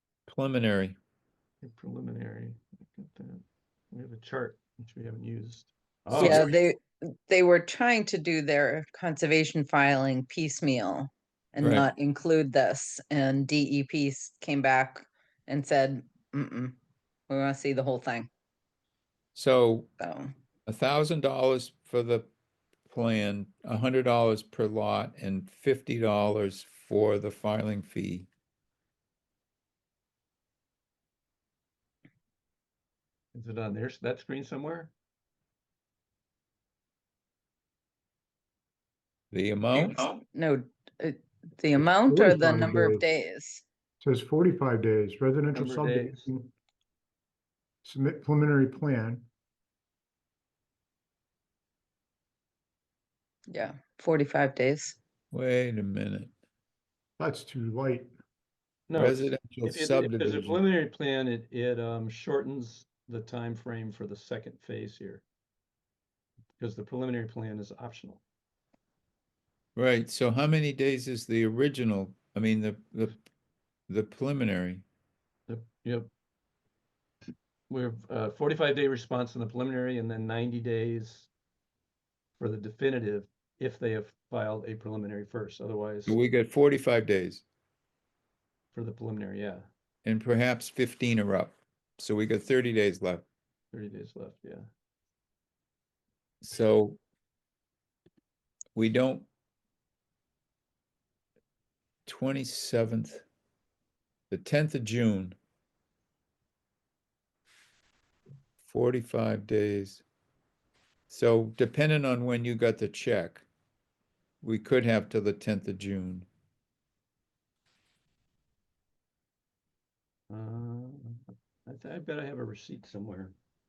Preliminary. A Preliminary. Look at that. We have a chart which we haven't used. Oh, Yeah, they, they were trying to do their conservation filing piecemeal and Right. not include this, and DEP s- came back and said, mm-mm, we want to see the whole thing, So so. a thousand dollars for the plan, a hundred dollars per lot and fifty dollars for the filing fee. Is it on there, s- that screen somewhere? The amount? No, uh, the amount or the 45 number of days? Says forty-five days residential Number of days. subdivision. Submit preliminary plan. Yeah, forty-five days. Wait a minute. That's too light. No, it's- Residential if it- if there's a subdivision. preliminary plan, it, it um, shortens the time frame for the second phase here. Because the preliminary plan is optional. Right, so how many days is the original, I mean, the, the, the preliminary? Yep, yep. We have a forty-five day response in the preliminary and then ninety days for the definitive if they have filed a preliminary first, otherwise So We got forty-five days for the preliminary, yeah, and perhaps fifteen are up. So we got thirty days left. thirty days left, yeah. So we don't twenty-seventh, the tenth of June. Forty-five days. So depending on when you got the check, we could have till the tenth of June. Uh, I, th- I bet I have a receipt somewhere.